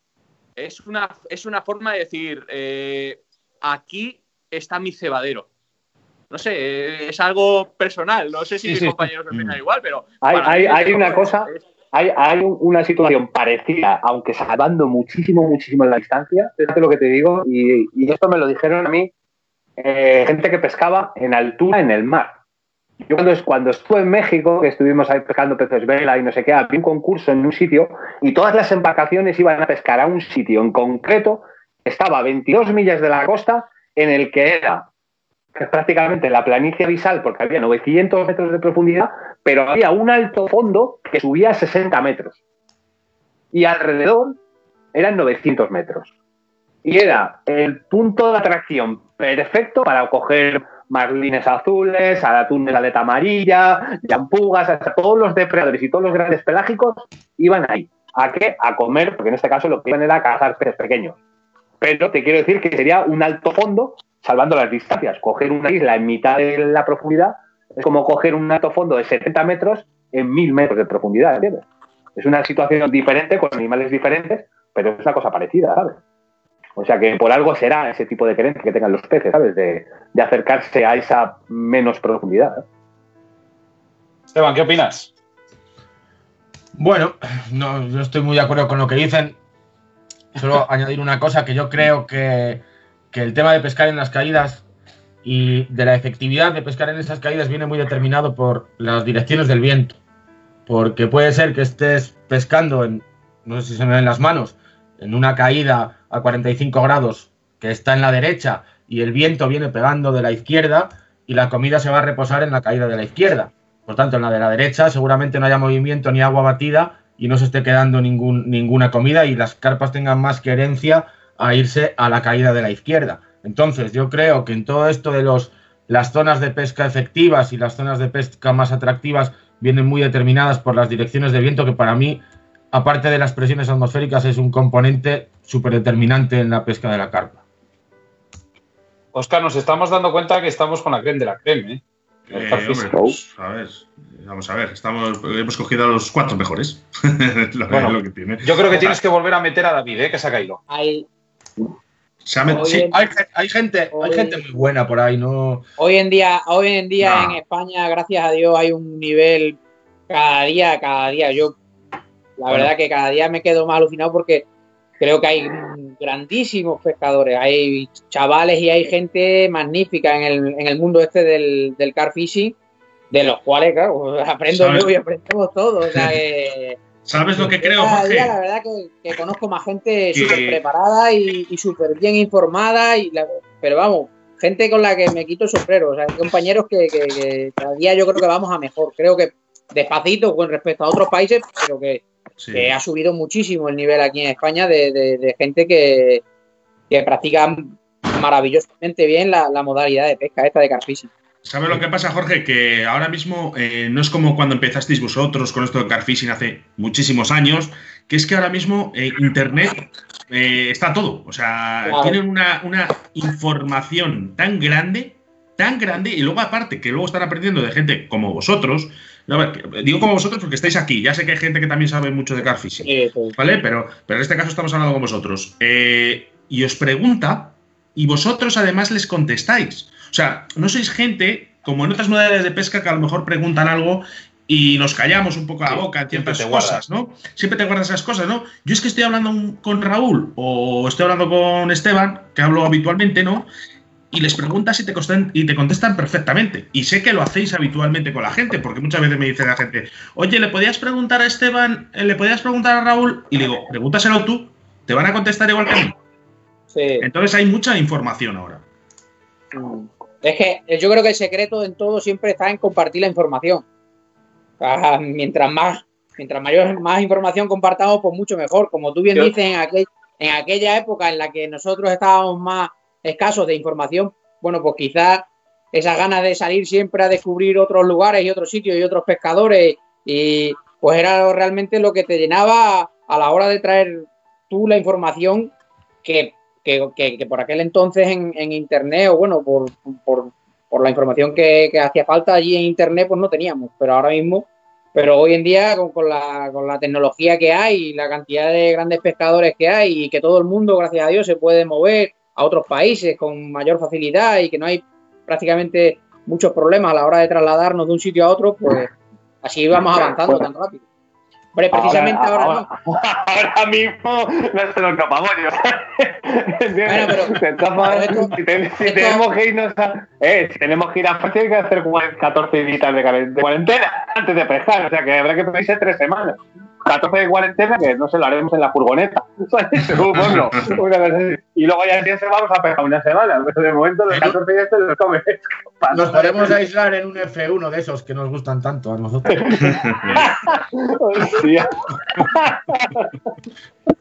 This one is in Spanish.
Es una, es una forma de decir, eh, aquí está mi cebadero. No sé, es algo personal, no sé si mis compañeros opinan igual, pero... Hay, hay, una cosa hay, una situación parecida, aunque salvando muchísimo, muchísimo la distancia, es lo que te digo, y, esto me lo dijeron a mí eh, gente que pescaba en altura en el mar. Yo cuando, cuando estuve en México, que estuvimos ahí pescando peces vela y no sé qué, había un concurso en un sitio y todas las embarcaciones iban a pescar a un sitio en concreto, estaba a 22 millas de la costa, en el que era que es prácticamente la planicie abisal, porque había 900 metros de profundidad, pero había un alto fondo que subía a 60 metros. Y alrededor eran 900 metros. Y era el punto de atracción perfecto para coger marlines azules, a la aleta amarilla, yampugas, hasta todos los depredadores y todos los grandes pelágicos iban ahí. ¿A qué? A comer, porque en este caso lo que iban era cazar peces pequeños. Pero te quiero decir que sería un alto fondo salvando las distancias. Coger una isla en mitad de la profundidad es como coger un alto fondo de 70 metros en 1000 metros de profundidad, ¿entiendes? Es una situación diferente, con animales diferentes, pero es una cosa parecida, ¿sabes? O sea que por algo será ese tipo de creencia que tengan los peces, ¿sabes? De, acercarse a esa menos profundidad. Esteban, ¿qué opinas? Bueno, no, yo estoy muy de acuerdo con lo que dicen. Solo añadir una cosa que yo creo que que el tema de pescar en las caídas y de la efectividad de pescar en esas caídas viene muy determinado por las direcciones del viento. Porque puede ser que estés pescando en, no sé si se me ven las manos, en una caída a 45 grados que está en la derecha y el viento viene pegando de la izquierda y la comida se va a reposar en la caída de la izquierda. Por tanto, en la de la derecha seguramente no haya movimiento ni agua batida y no se esté quedando ningún, ninguna comida y las carpas tengan más que herencia a irse a la caída de la izquierda. Entonces, yo creo que en todo esto de los, las zonas de pesca efectivas y las zonas de pesca más atractivas vienen muy determinadas por las direcciones de viento, que para mí, aparte de las presiones atmosféricas, es un componente súper determinante en la pesca de la carpa. Oscar, nos estamos dando cuenta que estamos con la crema de la crema, ¿eh? eh pues, a ver, vamos a ver, estamos, hemos cogido a los cuatro mejores. Yo creo que tienes que volver a meter a David, ¿eh? que se ha caído. Hay, sí, hay, gente, hay gente muy buena por ahí, ¿no? Hoy en día, hoy en día en España, gracias a Dios, hay un nivel cada día, cada día. Yo, la verdad que cada día me quedo más alucinado porque creo que hay grandísimos pescadores, hay chavales y hay gente magnífica en el, en el mundo este del, del car fishing, de los cuales, claro, aprendo yo y aprendemos todos. O sea que ¿Sabes lo que creo, Jorge? la verdad que, conozco más gente súper preparada y, súper bien informada, y pero vamos, gente con la que me quito el sombrero. O sea, compañeros que, cada día yo creo que vamos a mejor. Creo que despacito con respecto a otros países, pero que, ha subido muchísimo el nivel aquí en España de, gente que, practica maravillosamente bien la, modalidad de pesca esta de carfishing. ¿Sabes lo que pasa, Jorge? Que ahora mismo eh, no es como cuando empezasteis vosotros con esto de carfishing hace muchísimos años, que es que ahora mismo eh, Internet eh, está todo. O sea, tienen una, una, información tan grande, tan grande, y luego aparte que luego están aprendiendo de gente como vosotros. digo como vosotros porque estáis aquí. Ya sé que hay gente que también sabe mucho de carfishing. ¿Vale? Pero, pero en este caso estamos hablando con vosotros. Y os pregunta, y vosotros además les contestáis. O sea, no sois gente como en otras modalidades de pesca que a lo mejor preguntan algo y nos callamos un poco la boca en ciertas cosas, ¿no? Siempre te guardas esas cosas, ¿no? Yo es que estoy hablando con Raúl o estoy hablando con Esteban, que hablo habitualmente, ¿no? Y les preguntas y te, y te contestan perfectamente. Y sé que lo hacéis habitualmente con la gente, porque muchas veces me dice la gente, oye, ¿le podías preguntar a Esteban, eh, le podías preguntar a Raúl? Y le digo, pregúntaselo tú, te van a contestar igual que a mí. Sí. Entonces hay mucha información ahora. Mm. Es que yo creo que el secreto en todo siempre está en compartir la información mientras más, mientras mayor, más información compartamos, pues mucho mejor. Como tú bien dices, en, aquel, en aquella época en la que nosotros estábamos más escasos de información, bueno, pues quizás esa ganas de salir siempre a descubrir otros lugares y otros sitios y otros pescadores, y pues era realmente lo que te llenaba a la hora de traer tú la información que, por aquel entonces en, Internet, o bueno, por, por, por la información que, hacía falta allí en Internet, pues no teníamos. Pero ahora mismo, pero hoy en día, con, la, con la tecnología que hay, la cantidad de grandes pescadores que hay y que todo el mundo, gracias a Dios, se puede mover a otros países con mayor facilidad y que no hay prácticamente muchos problemas a la hora de trasladarnos de un sitio a otro, pues así vamos avanzando tan rápido precisamente ahora, ahora, no. Ahora mismo no se lo escapamos yo. bueno, pero, si, tenemos que irnos a. Eh, si tenemos que ir a Francia, hay que hacer 14 días de cuarentena antes de pescar. O sea que habrá que pedirse tres semanas. 14 de cuarentena, que no se lo haremos en la furgoneta. y luego ya se vamos a pegar una semana. Pero de momento los 14 días se los come. Nos podemos aislar en un F1 de esos que nos gustan tanto a nosotros.